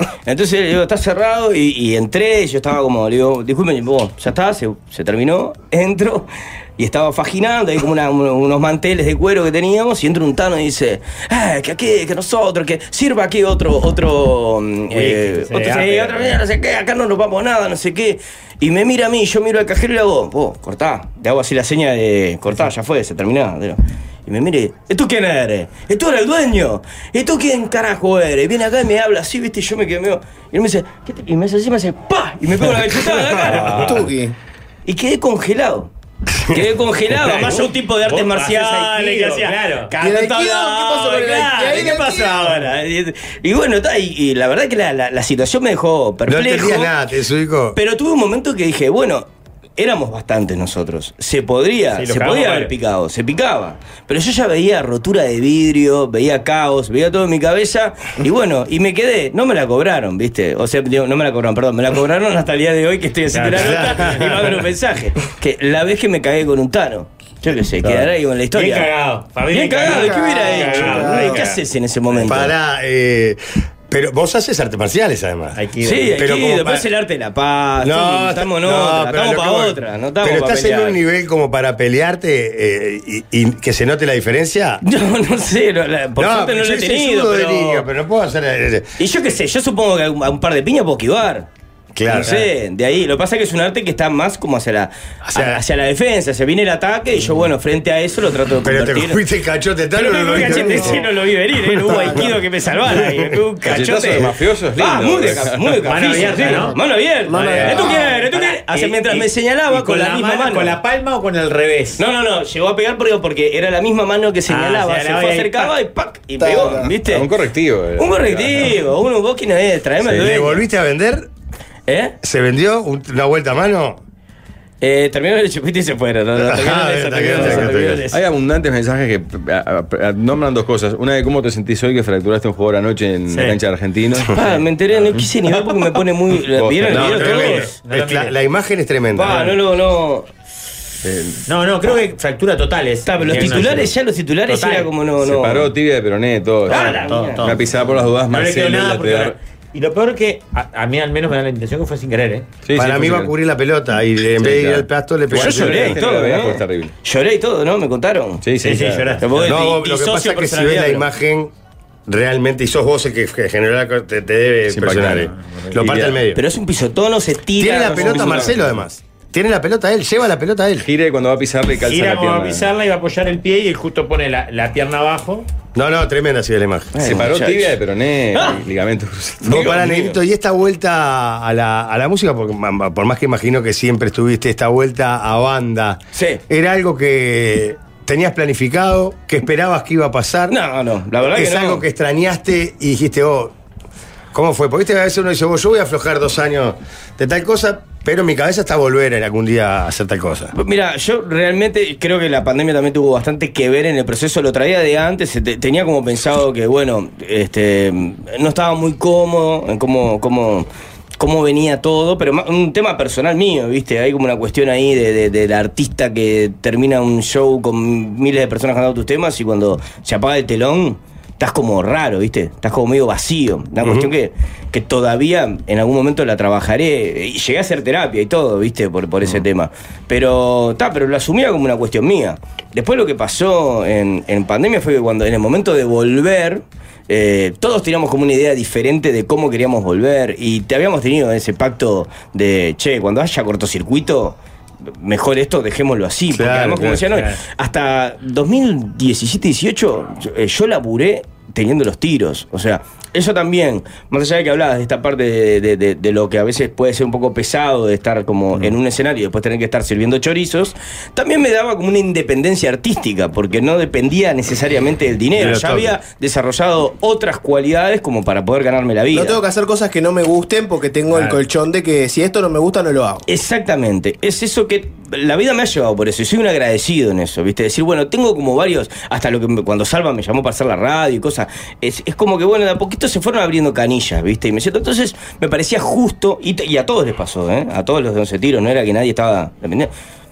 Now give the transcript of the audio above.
Entonces le digo, está cerrado y, y entré, yo estaba como, le digo, disculpen, vos, ya está, se, se terminó, entro y estaba faginando, hay como una- un- unos manteles de cuero que teníamos y entra un tano y dice, "Ah, que aquí, que nosotros, que sirva aquí otro, otro, mm, eh, sí, otro, ah, sí, pero- otro, mira, no sé qué, acá no nos vamos nada, no sé qué. Y me mira a mí, yo miro al cajero y le hago, vos, cortá, le hago así la seña de cortá, ya fue, se terminó. digo. Y me mire, ¿y tú quién eres? ¿Y tú eres el dueño? ¿Y tú quién carajo eres? Viene acá y me habla así, viste, y yo me quedé medio- Y él me dice, ¿qué te- Y me hace así, me hace, ¡pa! Y me pega una cachetada en la cara. Tuki. Y quedé congelado. Quedé congelado. Además, yo un tipo de artes Vos haces marciales que aikido, hacía. claro. Claro, ¿Y el estaba- aikido? ¿Qué pasó con el claro, aikido? ¿Y el ¿Qué aikido? pasa ahora? Y, y bueno, ta, y, y la verdad que la, la- la situación me dejó No perplejo. entendía nada, te subicó. Pero tuve un momento que dije, bueno, éramos bastantes nosotros. Se podría, Sí, lo se cagamos podía haber varios. picado, se picaba. Pero yo ya veía rotura de vidrio, veía caos, veía todo en mi cabeza. Y bueno, y me quedé. No me la cobraron, ¿viste? O sea, digo, no me la cobraron, perdón, me la cobraron hasta el día de hoy que estoy haciendo Claro, la nota y me abro un mensaje. Que la vez que me cagué con un tano. Yo qué sé, quedará ahí con la historia. Bien cagado. Para mí Bien cagado, ¿qué hubiera Bien hecho? cagado, bien ¿Qué cagado. haces en ese momento? Para. eh, pero vos haces artes marciales, además. Aikido. Sí, Pero pero como después para- el arte de la paz. No, No, estamos en no, otra, pero estamos lo que para voy- otra, no estamos Pero para estás en pelear. un nivel como para pelearte eh, y, y que se note la diferencia. No, no sé, no, la- por suerte no yo lo he hice tenido. judo de Pero... niño, pero no puedo hacer. eh, eh, Y yo qué sé, yo supongo que a un, a un par de piñas puedo esquivar. Claro. No sé, de ahí. Lo que pasa es que es un arte que está más como hacia la, Hacia- hacia, hacia la defensa. Se viene el ataque y yo, bueno, frente a eso lo trato de Pero te convertir. fuiste cachote tal Pero no no, lo no, viste cachete, venir. sí, no lo vi venir, ¿eh? era un guaiquido que me salvara ahí, me pegó un Cachetazo cachote. de mafioso es Ah, lindo, muy de, ¿verdad? muy de Mano cafizo, abierta, sí. ¿no? Mano abierta. Mano abierta. Eh, ¿Tú quieres? ¿Tú Pará, quieres? Hace y- mientras y- me señalaba y con, la, misma mano, mano. ¿Con la palma o con el revés? No, no, no, llegó a pegar porque, porque era la misma mano que señalaba, se señalaba fue y ahí, acercaba y ¡pac! y Ta, pegó, ta. ¿viste? Un correctivo. eh. Un correctivo, uno, vos quién es, traeme el ¿Le dueño. volviste a vender? ¿Eh? ¿Se vendió un- una vuelta a mano? Eh, terminó el chupito y se fueron. No, no, terminaron eso, Está terminaron bien, eso, está terminaron bien. eso. Hay abundantes mensajes que a- a- a- nombran dos cosas. Una de cómo te sentís hoy que fracturaste un jugador anoche en la cancha de Ah, Argentino. Pa, me enteré, no quise ni ver porque me pone muy. Vos, ¿Vieron el no, video tremendo. todos? No lo Es la, mires. la imagen es tremenda. Pa, no, no, no. eh, No, no, creo que fractura total es. Ta, pero los Bien, no, titulares, sí. ya los titulares Total. era como no, Se no. paró tibia de peroné, todo. Ah, la Todo, mierda. todo. Una pisada por las dudas, No le quedó Marcelo. nada porque lateral. ahora- Y lo peor que a, a mí al menos me da la intención que fue sin querer, ¿eh? Sí, sí, Para fue mí va a genial. cubrir la pelota y en vez de ir claro. al pasto le pegó. Yo lloré y Este lo todo, veas, ¿eh? fue terrible. Lloré y todo, ¿no? ¿Me contaron? Sí, sí, Sí, sí, claro. lloraste. Porque No, di- lo di que pasa socio es que si ves personalidad, la pero- imagen realmente y sos vos el que, que generó la co- te, te debe Es impresionar. impactante. eh. Lo parte al medio. Pero es un pisotón, no se tira. Tiene la como pelota un Marcelo además. Tiene la pelota él, lleva la pelota él. Gira y cuando va a pisarle calza Gira la como pierna. a pisarla y va a apoyar el pie y él justo pone la, la pierna abajo. No, no, tremenda ha sido la imagen. Se Ay, paró muchacho. tibia de peroné, ligamento cruzado. No, Dios para mío. Negrito, y esta vuelta a la, a la música, porque ma- ma- por más que imagino que siempre estuviste esta vuelta a banda, Sí. ¿era algo que tenías planificado, que esperabas que iba a pasar? No, no, la verdad es que no. algo que extrañaste y dijiste, oh, ¿cómo fue? Porque viste, a veces uno dice, vos, yo voy a aflojar dos años de tal cosa, pero mi cabeza está a volver en algún día a hacer tal cosa. Pues Mira, yo realmente creo que la pandemia también tuvo bastante que ver en el proceso. Lo traía de antes, te- tenía como pensado que, bueno, este, no estaba muy cómodo en cómo, cómo, cómo venía todo, pero ma- un tema personal mío, ¿viste? Hay como una cuestión ahí de, de- del artista que termina un show con miles de personas cantando tus temas y cuando se apaga el telón. Estás como raro, ¿viste? Estás como medio vacío. Una cuestión que, que todavía en algún momento la trabajaré. Y llegué a hacer terapia y todo, ¿viste? Por, por Ah. ese tema. Pero, ta, pero lo asumía como una cuestión mía. Después lo que pasó en, en pandemia fue que cuando en el momento de volver, eh, todos teníamos como una idea diferente de cómo queríamos volver. Y te habíamos tenido ese pacto de, che, cuando haya cortocircuito, mejor esto, dejémoslo así. Porque Claro, además, como claro, decían hoy, claro. hasta 2017-18 yo, eh, yo laburé teniendo los tiros. O sea, eso también, más allá de que hablabas de esta parte de, de- de- de lo que a veces puede ser un poco pesado de estar como en un escenario y después tener que estar sirviendo chorizos, también me daba como una independencia artística, porque no dependía necesariamente del De dinero. los Ya había toques. desarrollado otras cualidades como para poder ganarme la vida. No tengo que hacer cosas que no me gusten porque tengo el Claro. colchón de que si esto no me gusta, no lo hago. Exactamente, es eso que la vida me ha llevado por eso y soy un agradecido en eso, ¿viste? Decir, bueno, tengo como varios, hasta lo que me- cuando Salva me llamó para hacer la radio y cosas, es, es como que, bueno, de a poquito se fueron abriendo canillas, ¿viste? Y me siento, entonces me parecía justo, y, t- y a todos les pasó, ¿eh? A todos los de 11 tiros, no era que nadie estaba dependiendo.